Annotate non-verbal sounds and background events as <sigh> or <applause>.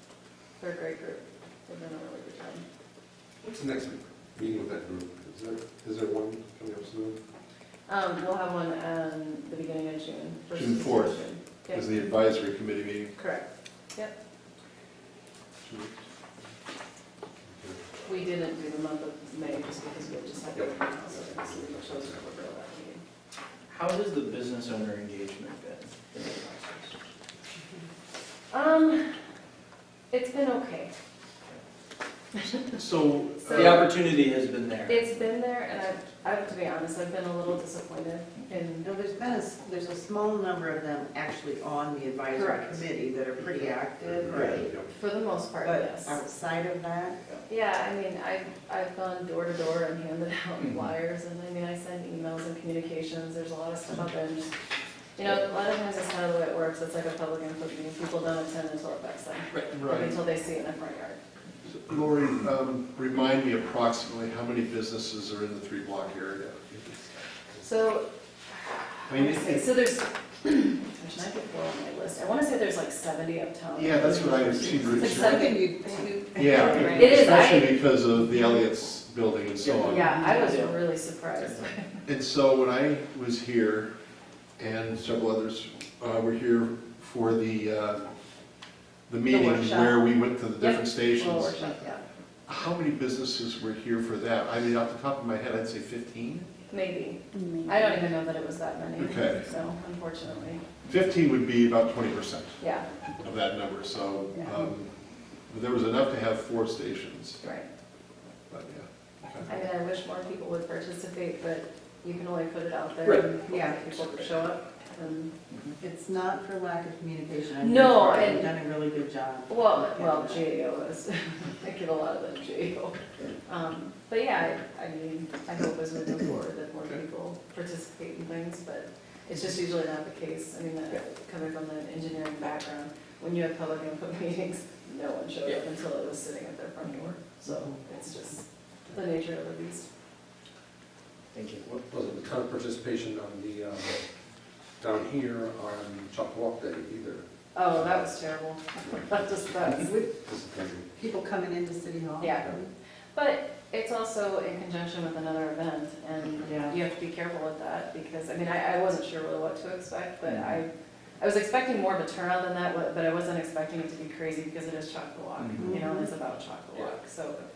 They're a great group, they've done a really good job. What's the next meeting with that group? Is there, is there one coming up soon? Um, we'll have one, um, the beginning of June. first June fourth. of June. Yep, Is the advisory committee meeting? Correct. Two weeks? We didn't do the month of May just because we had just had. Yep. everything else, so we chose to forego that meeting. How has the business owner engagement been in the process? Um, it's been okay. So uh, So- the opportunity has been there. It's been there, and I, I have to be honest, I've been a little disappointed in, No, there's been a, s- there's a small number of them actually on the advisory Correct. committee that are pretty active, Okay. right? Yep. for the most part, But yes. outside of that, Yeah, I mean, I've, I've gone door to door and handed <laughs> out Mm-hmm. Mhm. flyers, and I mean, I send emails and communications, there's a lot of stuff out there. and just- You know, a lot of times that's not the way it works, it's like a public input meeting, people don't attend until it affects them, or until they see it in their front yard. Lori, um, remind me approximately how many businesses are in the three block area? So, I mean, it- so there's, <clears throat> gosh, and I could go on my list, I wanna say there's like seventy uptown. Yeah, that's what I see. Like Rich. seven- something you, Yeah, It is, I- especially because of the Elliott's building and so on. Yeah, I was really surprised. And so when I was here, and several others uh, were here for the, uh, the meetings workshop. where we went to the different Little stations, workshop, yeah, how many businesses were here for that? I mean, off the top of my head, I'd say 15? maybe. I don't even know that it was that many, Okay. so unfortunately, 15 would be about 20% yeah, of that number, so Yeah. um, there was enough to have four stations, right. but yeah. okay. I mean, I wish more people would participate, but you can only put it out there. Right. and hope Yeah. that People show up. Um, and- it's not for lack of communication. I'm No, sure and- You've done a really good job. Well, well, GAO is, <laughs> I give a lot of them GAO. Um, But yeah, I I mean, I hope as we move forward that more people participate in things, but it's just usually not the case. I mean, uh, coming from an engineering background, when you have public input <laughs> meetings, no one showed up Yeah. Mm-hmm. until it was sitting at their front door. So it's just the nature of the beast. Thank you. What was it, the kind of participation on the, um, down here on Chalk Walk Day either? Oh, that was terrible. <laughs> That just, that was- Disappointing. People coming into City Hall. Yeah. But it's also in conjunction with another event, and Yeah. you have to be careful with that, because, I mean, I, I wasn't sure really what to expect, but I, I was expecting more of a turnout than that, but- but I wasn't expecting it to be crazy, because it is Chocolate Mhm. you know, and it's about Chocolate, so,